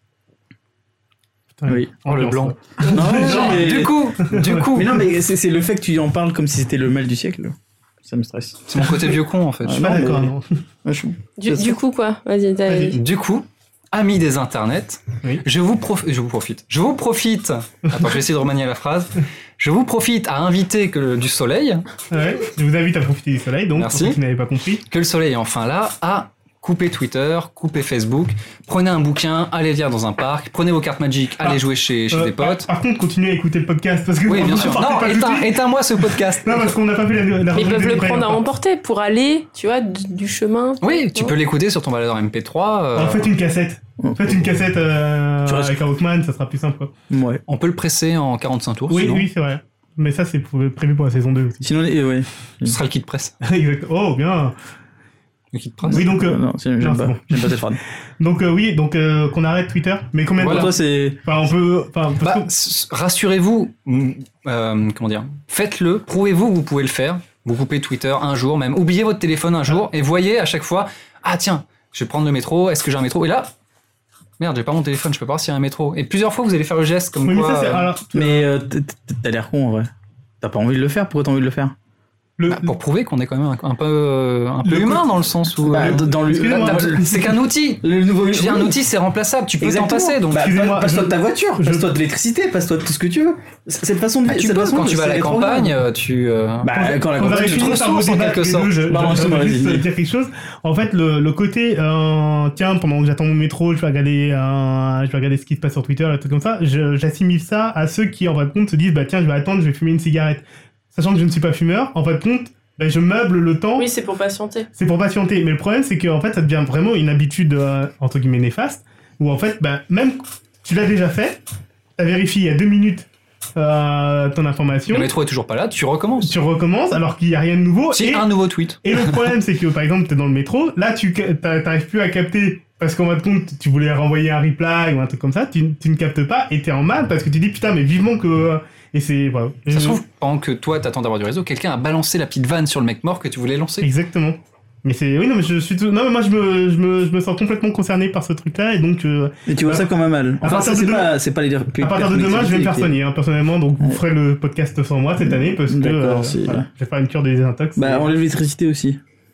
Putain, Oui. Oh, le ambiance, blanc. quoi. Non, mais- Du coup, du coup, Mais non, mais c'est c'est le fait que tu en parles comme si c'était le mal du siècle. Ça me stresse. c'est mon côté vieux con en fait. Je suis pas Non, mais- d'accord, non. Ouais, Ah, je- Du, Ça- du coup, quoi Vas-y, t'as- Vas-y. Du coup, amis des internets, Oui. je, vous prof- je vous profite. Je vous profite. Attends, je vais essayer de remanier la phrase. Je vous profite à inviter que le- du soleil, Ouais, je vous invite à profiter du soleil, donc, pour Merci. ceux qui n'avaient pas compris. que le soleil est enfin là, à couper Twitter, couper Facebook. Prenez un bouquin, allez lire dans un parc, prenez vos cartes magiques, allez Ah, jouer chez, chez Euh, des Par, potes. par contre, continuez à écouter le podcast, parce que oui, bien ne sûr. partez Non, pas tout de éteins, suite. éteins-moi ce podcast. Non, parce qu'on n'a pas fait la, la Mais ils rubrique peuvent des le libraires prendre à encore. emporter pour aller, tu vois, du, du chemin. Oui, tu Ouais. peux l'écouter sur ton baladeur MP3. euh, Alors, faites une cassette. Faites une cassette euh, Oh. Tu restes- avec un Walkman, ça sera plus simple, quoi. Ouais. On peut le presser en 45 Oh, tours. Oui, sinon. oui, c'est vrai. Mais ça, c'est pour- prévu pour la saison 2 aussi. Sinon, les- euh, ouais. Ce sera le kit presse. Exact. Oh, bien. Le kit Pras Oui, donc, euh, non, c'est- non, j'aime c'est pas. bon. J'aime pas cette phrase. Donc euh, oui, donc euh, qu'on arrête Twitter. Mais combien de Voilà. Pour temps toi, c'est. Enfin, on peut. Enfin, parce Bah, que- s- rassurez-vous, mm, euh, comment dire, faites-le, prouvez-vous que vous pouvez le faire. Vous coupez Twitter un jour, même oubliez votre téléphone un jour et voyez à chaque fois, ah tiens, je vais prendre le métro, est-ce que j'ai un métro Et là, merde, j'ai pas mon téléphone, je peux pas voir s'il y a un métro. Et plusieurs fois, vous allez faire le geste comme Oui, mais quoi. ça, c'est. euh, alors, Mais euh, t- t- t'as l'air con en vrai. T'as pas envie de le faire, pourquoi t'as envie de le faire le- bah, pour prouver qu'on est quand même un, un peu, euh, un peu Le humain côté- dans le sens où. Bah, euh, d- dans le- excusez-moi, t'as- moi, c'est qu'un outil. Le nouveau Je veux dire, un outil, c'est remplaçable, tu peux t'en passer. Donc, Bah, Excusez-moi, passe-toi je- de ta voiture, je- passe-toi de l'électricité, passe-toi de tout ce que tu veux. C'est- Cette façon de Bah, tu cette peux, façon quand de- tu vas à c'est la étrange. campagne, euh, tu. euh, Bah, quand la on campagne, avait tu fini te par ressources vos en débats quelque tous les sorte. deux, Je, Bah, je- non, je c'est voudrais bon, juste vas-y. dire quelque chose. En fait, le, le côté, euh, tiens, pendant que j'attends mon métro, je vais regarder, euh, je vais regarder ce qui se passe sur Twitter, des trucs comme ça. je- J'assimile ça à ceux qui, en fin de compte, se disent, bah tiens, je vais attendre, je vais fumer une cigarette, sachant que je ne suis pas fumeur. En fin de compte, bah, je meuble le temps. Oui, c'est pour patienter. C'est pour patienter. Mais le problème, c'est que en fait, ça devient vraiment une habitude euh, entre guillemets néfaste, où en fait, bah, même tu l'as déjà fait, t'as vérifié il y a deux minutes euh, ton information. Le métro est toujours pas là, tu recommences. Tu recommences alors qu'il n'y a rien de nouveau. Si, et- un nouveau tweet. et le problème, c'est que par exemple, t'es dans le métro, là, tu ca- t'a- t'arrives plus à capter parce qu'en fin de compte, tu voulais renvoyer un reply ou un truc comme ça, tu, tu ne captes pas et t'es en mal parce que tu dis putain, mais vivement que. euh, Et c'est. voilà. Euh, Ça se trouve, pendant que toi t'attends d'avoir du réseau, quelqu'un a balancé la petite vanne sur le mec mort que tu voulais lancer. Exactement. Mais c'est. Oui, non, mais je suis. tout- Non, mais moi, je me, je me, je me sens complètement concerné par ce truc-là et donc, euh, Mais tu vois ça quand même mal. À Enfin, partir ça, de c'est demain- pas, c'est pas les dire. à partir de demain, je vais me faire soigner, hein, personnellement, donc vous Ouais. ferez le podcast sans moi cette année parce que. D'accord, euh, c'est- voilà, je vais faire une cure des désintox. Bah, enlève l'électricité aussi.